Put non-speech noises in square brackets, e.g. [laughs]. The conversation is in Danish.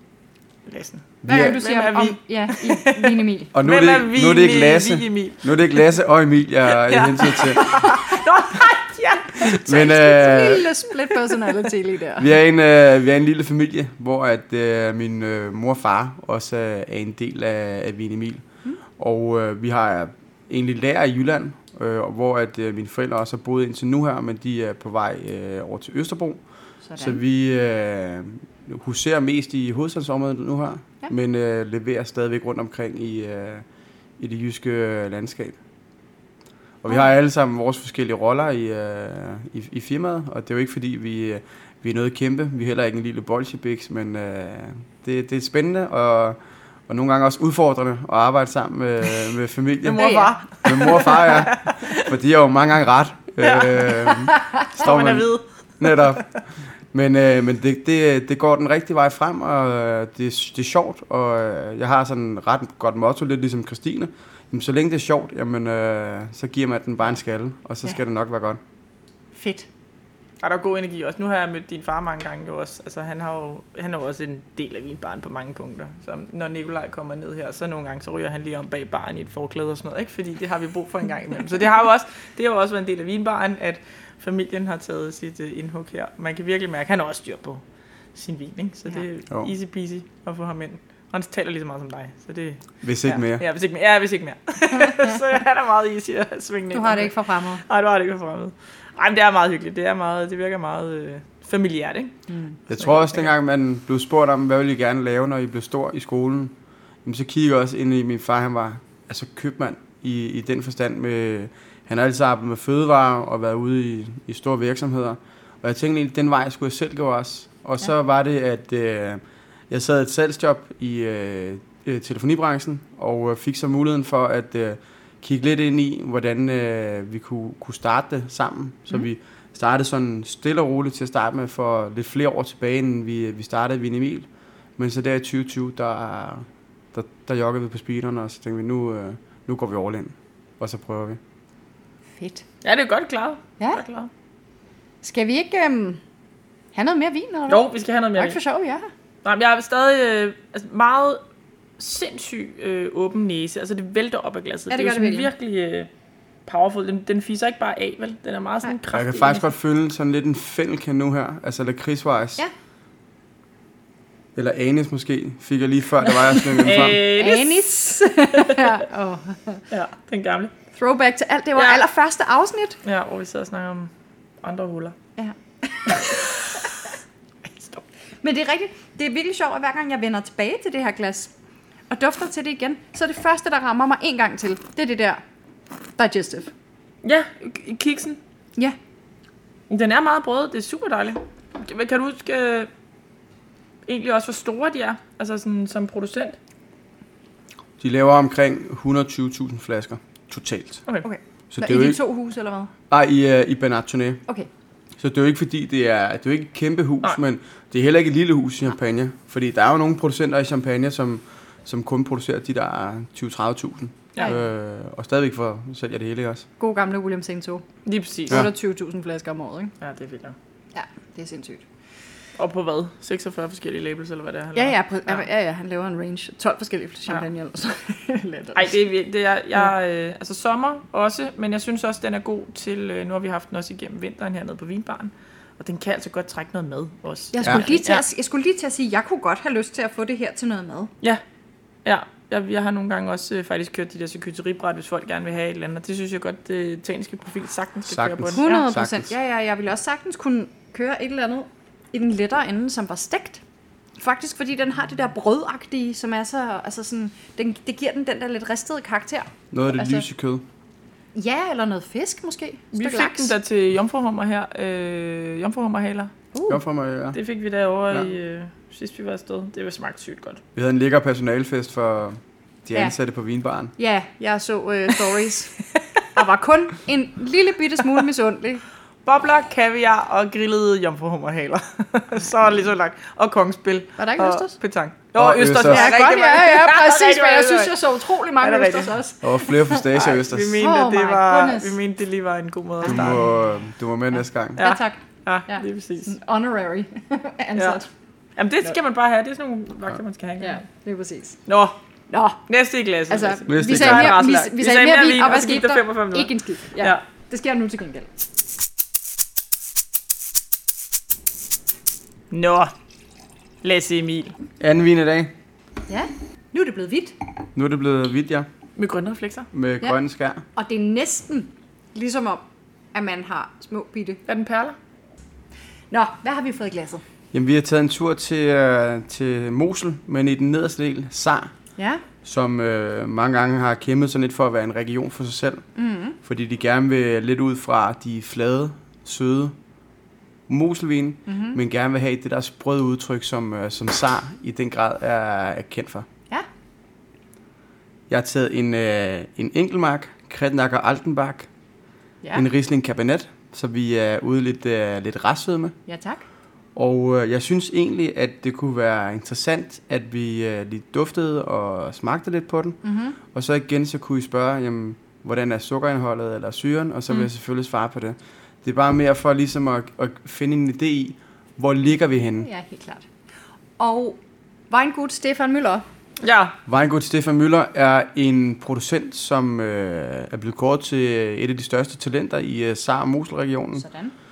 Lassen. Hver gang du siger Hvem er om, vi? ja, i Vine Emil. Og nu er, Hvem det, er ikke- vi nu er det ikke med Lasse. Vi, Emil? Nu er det ikke Lasse og Emil, jeg, jeg hensyder til. Nå, nej, ja. Men øh, Lille split personality lige der. vi, er en, øh, vi er en lille familie, hvor at, øh, min øh, mor og far også øh, er en del af, af Vin Emil. Mm. Og øh, vi har egentlig lærer i Jylland, øh, og hvor at, øh, mine forældre også har boet indtil nu her, men de er på vej øh, over til Østerbro. Sådan. Så vi øh, huserer mest i hovedstadsområdet nu her, Ja. ja. men øh, leverer stadigvæk rundt omkring i, øh, i det jyske øh, landskab. Og vi har alle sammen vores forskellige roller i, øh, i, i firmaet, og det er jo ikke fordi, vi, øh, vi er noget kæmpe. Vi er heller ikke en lille bolsjebiks, men øh, det, det er spændende og, og nogle gange også udfordrende at arbejde sammen med, øh, med Det [laughs] familie. mor Ja, var. med mor og far, ja. For de har jo mange gange ret. Øh, Står man er ved. Netop. Men, øh, men det, det, det går den rigtige vej frem, og øh, det, er- det er sjovt, og øh, jeg har sådan en ret godt motto, lidt ligesom Christine. Jamen, så længe det er sjovt, jamen, øh, så giver man den bare en skalle, og så Ja. skal det nok være godt. Fedt. Og der er god energi også. Nu har jeg mødt din far mange gange jo også. Altså, han, har jo, han er jo også en del af min barn på mange punkter. Så når Nikolaj kommer ned her, så nogle gange, så ryger han lige om bag baren i et forklæde og sådan noget, ikke? Fordi det har vi brug for en gang imellem. Så det har jo også, det har jo også været en del af vinbaren, at familien har taget sit uh, indhug her. Man kan virkelig mærke, at han har også styr på sin vin, ikke? Så Ja. det er Jo. easy peasy at få ham ind. Og han taler lige så meget som dig, så det... Hvis ikke ja, mere. Ja, hvis ikke mere. Ja, hvis ikke mere. [laughs] så han er meget easy at svinge Du ind har det omkring. ikke for fremmed. Nej, du har det ikke for fremmed. Ej, men det er meget hyggeligt. Det, er meget, det virker meget øh, familiært, ikke? Jeg tror også, dengang man blev spurgt om, hvad ville I gerne lave, når I blev stor i skolen, jamen, så kiggede jeg også ind i, min far han var altså købmand i, i den forstand. Med, han har altid arbejdet med fødevarer og været ude i, i store virksomheder. Og jeg tænkte egentlig, den vej skulle jeg selv gå også. Og så ja. var det, at øh, jeg sad i et salgsjob i øh, øh, telefonibranchen, og øh, fik så muligheden for at øh, kigge lidt ind i, hvordan øh, vi kunne, kunne starte det sammen. Så mm. vi startede sådan stille og roligt til at starte med for lidt flere år tilbage, inden vi, vi startede Vin Emil. Men så der i 2020, der, der, der joggede vi på speederen, og så tænkte vi, nu, øh, nu går vi all in, og så prøver vi. Fedt. Ja, det er godt klaret. Ja. Godt klaret. Skal vi ikke øhm, have noget mere vin? Eller hvad? Jo, vi skal have noget Det er mere. ikke for vin. sjov, ja. Nej, men jeg er stadig øh, altså meget sindssyg øh, åben næse. Altså, det vælter op af glasset. Ja, det det, gør er jo det sådan virkelig øh, powerful. Den, den fiser ikke bare af, vel? Den er meget sådan Nej. kraftig. Jeg kan faktisk godt føle sådan lidt en fælken nu her, altså lakridsvejs. Ja. Eller anis måske, fik jeg lige før, der var jeg sådan lidt [laughs] frem. Øh. Æh, Anis. ja, og Øh, ja, den gamle. throwback til alt. Det var ja. Ja. allerførste afsnit. Ja, hvor vi sidder og snakker om andre huller. Ja. Ej, Stop. Men det er rigtigt. Det er virkelig sjovt, at hver gang jeg vender tilbage til det her glas, og dufter til det igen, så er det første, der rammer mig en gang til. Det er det der digestive. Ja, k- kiksen. Ja. Den er meget brødet, det er super dejligt. Hvad Kan du huske øh, egentlig også, hvor store de er? Altså sådan, som producent? De laver omkring 120.000 flasker totalt. Okay. Okay. Så Hvad, det er jo I de ikke, to huse, eller hvad? nej, i, øh, i Bernard-turné. Okay. Så det er jo ikke fordi, det er, det er jo ikke et kæmpe hus, Nej. Nej. men det er heller ikke et lille hus i Champagne. Fordi der er jo nogle producenter i Champagne, som, som kun producerer de der 20-30.000. Ja. Øh, og stadigvæk for sælger det hele ikke også. God gamle William Sengto. Lige præcis. Ja, 28.000 flasker om året, ikke? ja det er vildt. nok. Ja, det er sindssygt. Og på hvad? 46 forskellige labels, eller hvad det er? han Ja, laver? ja, præ- ja. ja, ja, han laver en range. 12 forskellige champagne, ja. eller så. [laughs] Ej, det er virkelig, det er, jeg, øh, altså sommer også, men jeg synes også, den er god til, øh, nu har vi haft den også igennem vinteren hernede på Vinbaren, og den kan altså godt trække noget med også. Jeg skulle, Ja. lige til at, jeg skulle lige til at sige, at jeg kunne godt have lyst til at få det her til noget mad. Ja, ja. Jeg, jeg har nogle gange også øh, faktisk kørt de der charcuteriebræt, hvis folk gerne vil have et eller andet, og det synes jeg godt, det tekniske profil sagtens kan køre på Sagtens. den. 100 sagtens. procent. Ja, ja, jeg ville også sagtens kunne køre et eller andet i den lettere ende, som var stegt. Faktisk fordi den har det der brødagtige, som er så, altså sådan, den, det giver den den der lidt ristede karakter. Noget af det Altså- altså, lyse kød. Ja, eller noget fisk måske. Et Vi stykke fik den laks. der til jomfruhummer her, øh, jomfruhummerhaler. Uh. fra mig, ja. Det fik vi derovre ja. Ja. i, øh, sidst vi var afsted. Det var smagt sygt godt. Vi havde en lækker personalfest for de Ja. ansatte på vinbaren. Ja, jeg så uh, stories. og var kun en lille bitte smule misundelig. Bobler, kaviar og grillede jomfruhummerhaler. [laughs] så er det lige så langt. Og kongspil. Var der ikke og østers? Petang. Jo, Og og østers. østers. Ja, Der [laughs] godt, ja, ja, præcis, men jeg synes, jeg jeg... så utrolig Ja, mange det er østers rigtigt. også. Og [laughs] flere pistache og østers. Vi mente, at Oh det my var, goodness. vi mente, det lige var en god måde at Du starte. må, du må med næste gang. Ja, tak. Ja, Ja. det er præcis. En honorary [laughs] ansat. Jamen, det skal man bare have. Det er sådan nogle vagter, man skal have. Ja, det er præcis. Nå, Nå, næste i glasset. Altså, Hvis vi det sagde gør mere, det. vi, vi, Vi sagde mere vin, og hvad så gik skete der der? 45 minutter. Ikke en skid. Ja. Ja. ja. Det sker nu til gengæld. Nå, Lasse Emil. Anden vin i dag. Ja. Nu er det blevet hvidt, Nu er det blevet vidja Med grønne reflekser. med Ja. ja. grønne skær. og det er næsten ligesom om, at man har små bitte. Er den perler? Nå, hvad har vi fået i glasset? Jamen, vi har taget en tur til, øh, til Mosel, men i den nederste del, Sar, Ja. som øh, mange gange har kæmpet sådan lidt for at være en region for sig selv. Mm-hmm. Fordi de gerne vil lidt ud fra de flade, søde moselvin, mm-hmm. men gerne vil have det der sprøde udtryk, som, øh, som Sar i den grad er, er kendt for. Ja. Jeg har taget en, øh, en enkelmark, Kretnacker Altenbach, Ja, ja. en Riesling Cabernet, så vi er ude lidt, øh, lidt restsødme. ja tak. Og øh, jeg synes egentlig, at det kunne være interessant, at vi øh, lige duftede og smagte lidt på den. Mm-hmm. Og så igen, så kunne I spørge, jamen, hvordan er sukkerindholdet eller syren, og så vil mm. jeg selvfølgelig svare på det. Det er bare mere for ligesom at, at finde en idé i, hvor ligger vi henne. Ja, helt klart. Og Weingud Stefan Møller. Ja. Weingud Stefan Møller er en producent, som øh, er blevet kåret til et af de største talenter i øh, Saar- og Moselregionen. Sådan.